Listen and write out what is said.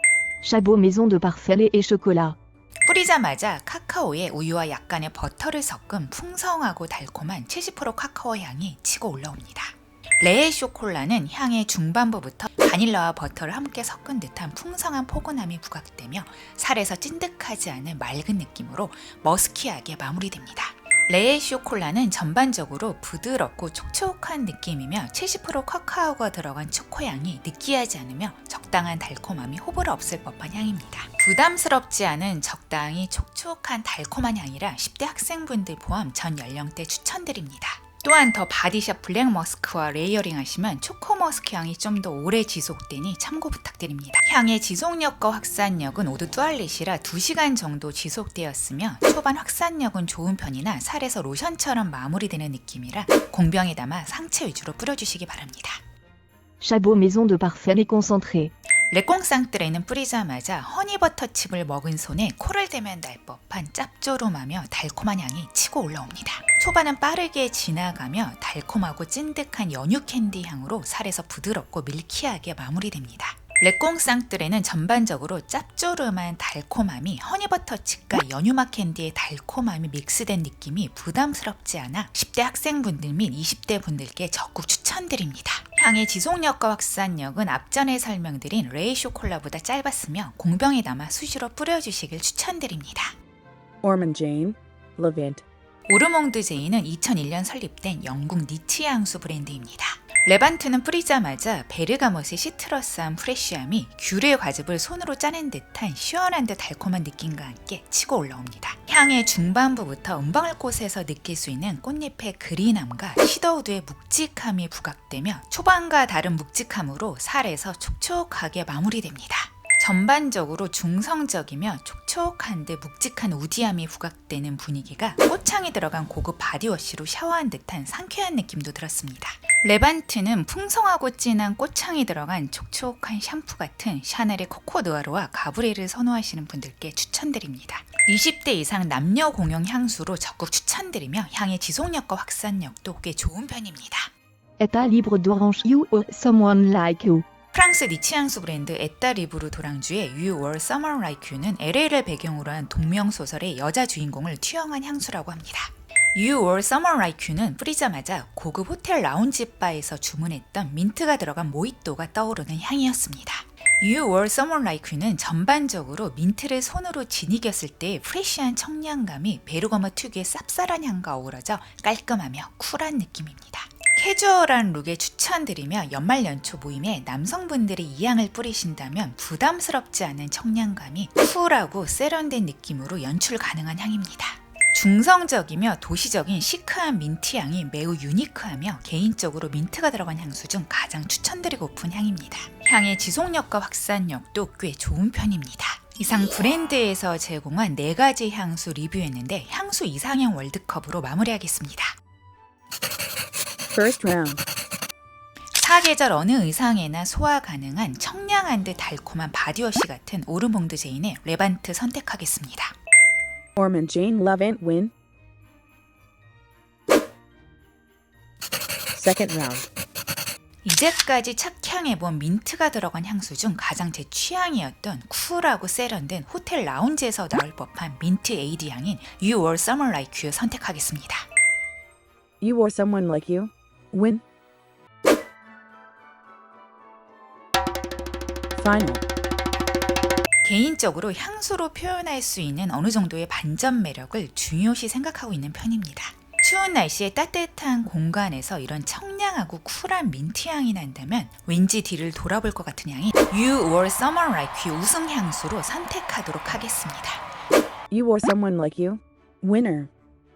Chabot Maison de Parfum et Chocolat. 뿌리자마자 카카오에 우유와 약간의 버터를 섞은 풍성하고 달콤한 70% 카카오 향이 치고 올라옵니다. 레에 쇼콜라는 향의 중반부부터 바닐라와 버터를 함께 섞은 듯한 풍성한 포근함이 부각되며 살에서 찐득하지 않은 맑은 느낌으로 머스키하게 마무리됩니다. 레에 쇼콜라는 전반적으로 부드럽고 촉촉한 느낌이며 70% 카카오가 들어간 초코향이 느끼하지 않으며 적당한 달콤함이 호불호 없을 법한 향입니다. 부담스럽지 않은 적당히 촉촉한 달콤한 향이라 10대 학생분들 포함 전 연령대 추천드립니다. 또한 더 바디샵 블랙 머스크와 레이어링 하시면 초코 머스크 향이 좀 더 오래 지속되니 참고 부탁드립니다. 향의 지속력과 확산력은 모두 뚜알릿이라 2시간 정도 지속되었으며 초반 확산력은 좋은 편이나 살에서 로션처럼 마무리되는 느낌이라 공병에 담아 상체 위주로 뿌려주시기 바랍니다. Chabot Maison de Parfum et Concentré. 레꽁쌍뜰에는 뿌리자마자 허니버터 칩을 먹은 손에 코를 대면 날 법한 짭조름하며 달콤한 향이 치고 올라옵니다. 초반은 빠르게 지나가며 달콤하고 찐득한 연유 캔디 향으로 살에서 부드럽고 밀키하게 마무리됩니다. 레꽁쌍뜰에는 전반적으로 짭조름한 달콤함이 허니버터 칩과 연유맛 캔디의 달콤함이 믹스된 느낌이 부담스럽지 않아 10대 학생분들 및 20대 분들께 적극 추천드립니다. 향의 지속력과 확산력은 앞전에 설명드린 레이 쇼 콜라보다 짧았으며 공병에 담아 수시로 뿌려주시길 추천드립니다. Ormond Jane, Levant. 오르몽드 제이는 2001년 설립된 영국 니치 향수 브랜드입니다. 레반트는 뿌리자마자 베르가못의 시트러스한 프레쉬함이 귤의 과즙을 손으로 짜낸 듯한 시원한 듯 달콤한 느낌과 함께 치고 올라옵니다. 향의 중반부부터 음방울 곳에서 느낄 수 있는 꽃잎의 그린함과 시더우드의 묵직함이 부각되며 초반과 다른 묵직함으로 살에서 촉촉하게 마무리됩니다. 전반적으로 중성적이며 촉촉한 듯 묵직한 우디함이 부각되는 분위기가 꽃향이 들어간 고급 바디워시로 샤워한 듯한 상쾌한 느낌도 들었습니다. 레반트는 풍성하고 진한 꽃향이 들어간 촉촉한 샴푸 같은 샤넬의 코코 누아르와 가브리를 선호하시는 분들께 추천드립니다. 20대 이상 남녀 공용 향수로 적극 추천드리며 향의 지속력과 확산력도 꽤 좋은 편입니다. État libre d'orange you or someone like you. 프랑스 니치 향수 브랜드 에따 리브르 도랑주의 You Were Someone Like You는 LA를 배경으로 한 동명 소설의 여자 주인공을 투영한 향수라고 합니다. You Were Someone Like You는 뿌리자마자 고급 호텔 라운지 바에서 주문했던 민트가 들어간 모히또가 떠오르는 향이었습니다. You Were Someone Like You는 전반적으로 민트를 손으로 지니겼을 때 프레쉬한 청량감이 베르거머 특유의 쌉쌀한 향과 어우러져 깔끔하며 쿨한 느낌입니다. 캐주얼한 룩에 추천드리며 연말 연초 모임에 남성분들이 이 향을 뿌리신다면 부담스럽지 않은 청량감이 쿨하고 세련된 느낌으로 연출 가능한 향입니다. 중성적이며 도시적인 시크한 민트 향이 매우 유니크하며 개인적으로 민트가 들어간 향수 중 가장 추천드리고픈 향입니다. 향의 지속력과 확산력도 꽤 좋은 편입니다. 이상 브랜드에서 제공한 4가지 향수 리뷰했는데 향수 이상형 월드컵으로 마무리하겠습니다. First round. 사계절 어느 의상에나 소화 가능한 청량한 듯 달콤한 바디워시 같은 오르몽드 제인의 레반트 선택하겠습니다. Ormond Jane, Levant, win. Second round. 이제까지 착향해본 민트가 들어간 향수 중 가장 제 취향이었던 쿨하고 세련된 호텔 라운지에서 나올 법한 민트 에이드 향인 You Were Summer Like You 선택하겠습니다. You or someone like you, win. Final. 개인적으로 향수로 표현할 수 있는 어느 정도의 반전 매력을 중요시 생각하고 있는 편입니다. 추운 날씨에 따뜻한 공간에서 이런 청량하고 쿨한 민트 향이 난다면 왠지 뒤를 돌아볼 것 같은 향이 You or Someone Like You 우승 향수로 선택하도록 하겠습니다. You or someone like you, winner.